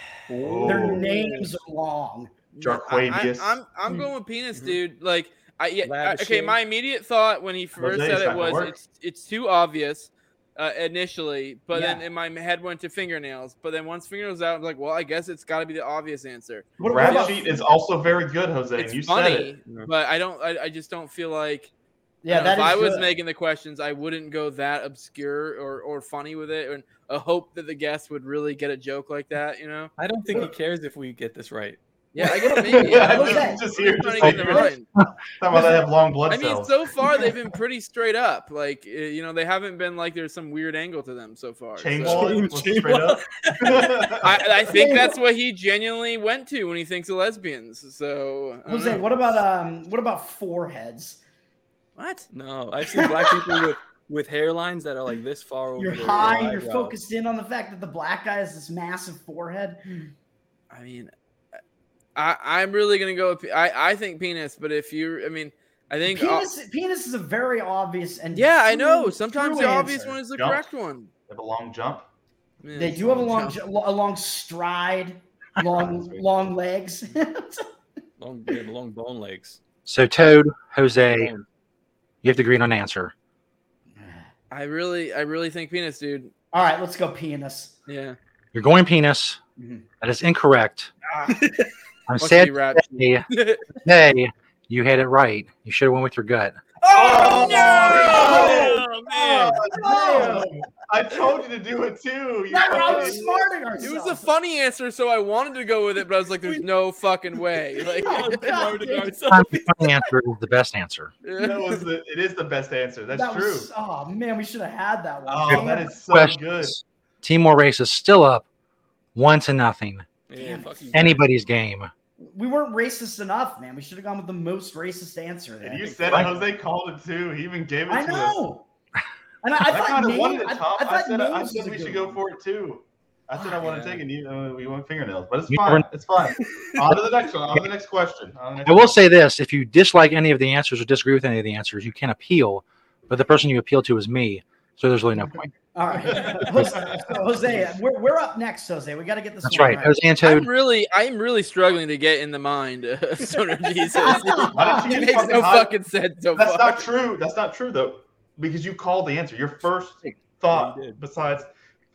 Their Ooh. names are long. Jarquavius. I, am Hmm. I'm going with penis, Mm-hmm. dude. Like I yeah. I- Lavish okay, shit. my immediate thought when he first Jose's said not it gonna was work. it's it's too obvious uh, initially, but then Yeah. in my head went to fingernails. But then once fingernails out, I'm like, well, I guess it's got to be the obvious answer. What- Rap what about- sheet is also very good, Jose. and It's you said funny, it. but I don't. I, I just don't feel like. Yeah, I don't know, that is if I was good. making the questions, I wouldn't go that obscure or, or funny with it, and a hope that the guest would really get a joke like that. You know? I don't think he cares if we get this right. Yeah, I guess maybe. yeah, I'm Jose. just here. I'm Just not like, even talking running. about they have long blood I mean, cells. so far they've been pretty straight up. Like, uh, you know, they haven't been like there's some weird angle to them so far. Chain so- wallet was straight up. I, I think that's what he genuinely went to when he thinks of lesbians. So, I don't Jose, know. what about um, what about foreheads? what? No, I've seen black people with, with hairlines that are like this far over. You're their high and you're eyebrows. focused in on the fact that the black guy has this massive forehead. I mean, I, I'm really gonna go. With, pe- I, I think penis, but if you, I mean, I think uh, Penis, penis is a very obvious and Yeah, I know. true- Sometimes true the obvious answer. one is the Jump. correct one. They have a long jump. Yeah, They it's do have a all long, jump. jo- lo- a long stride, long, long legs. Long, they have long bone legs. So Toad, Jose, you have to agree on an answer. I really, I really think penis, dude. All right, let's go penis. Yeah. You're going penis. Mhm. That is incorrect. Ah. I'm Must sad be to rap say, shit. today you had it right. You should have went with your gut. Oh, Oh, man. no! I told you to do it too. You Now we're fucking idiot. outsmarting It was ourselves. a funny answer, so I wanted to go with it, but I was like, "There's no fucking way!" Like, Sometimes the funny answer is the best answer. That was the, it is the best answer. That's that true. was, oh man, we should have had that one. oh, Damn. that is so good. Questions. Timor race is still up, one to nothing. Yeah, fuck you. Anybody's game. we weren't racist enough, man. We should have gone with the most racist answer. There, And you said it. Jose called it too. He even gave it I to us. know. And I, I I, thought kind of name- wanted it, I- Tom. I I, thought said, uh, I names said was a we good should go one. for it too. I said I Ah, wanted to yeah. take it. You, uh, we want fingernails, but it's You fine. weren't- It's fine. on to the next one. On to the next question. On to the next I will say this: if you dislike any of the answers or disagree with any of the answers, you can appeal, but the person you appeal to is me, so there's really no point. All right, Jose, so Jose, we're, we're up next, Jose. We got to get this. That's one right. Jose and Toad. I'm really, I'm really struggling to get in the mind of Stoner Jesus. Why don't you it makes fucking no hide- fucking sense so That's far. not true. That's not true though, because you called the answer. Your first thought, You did. besides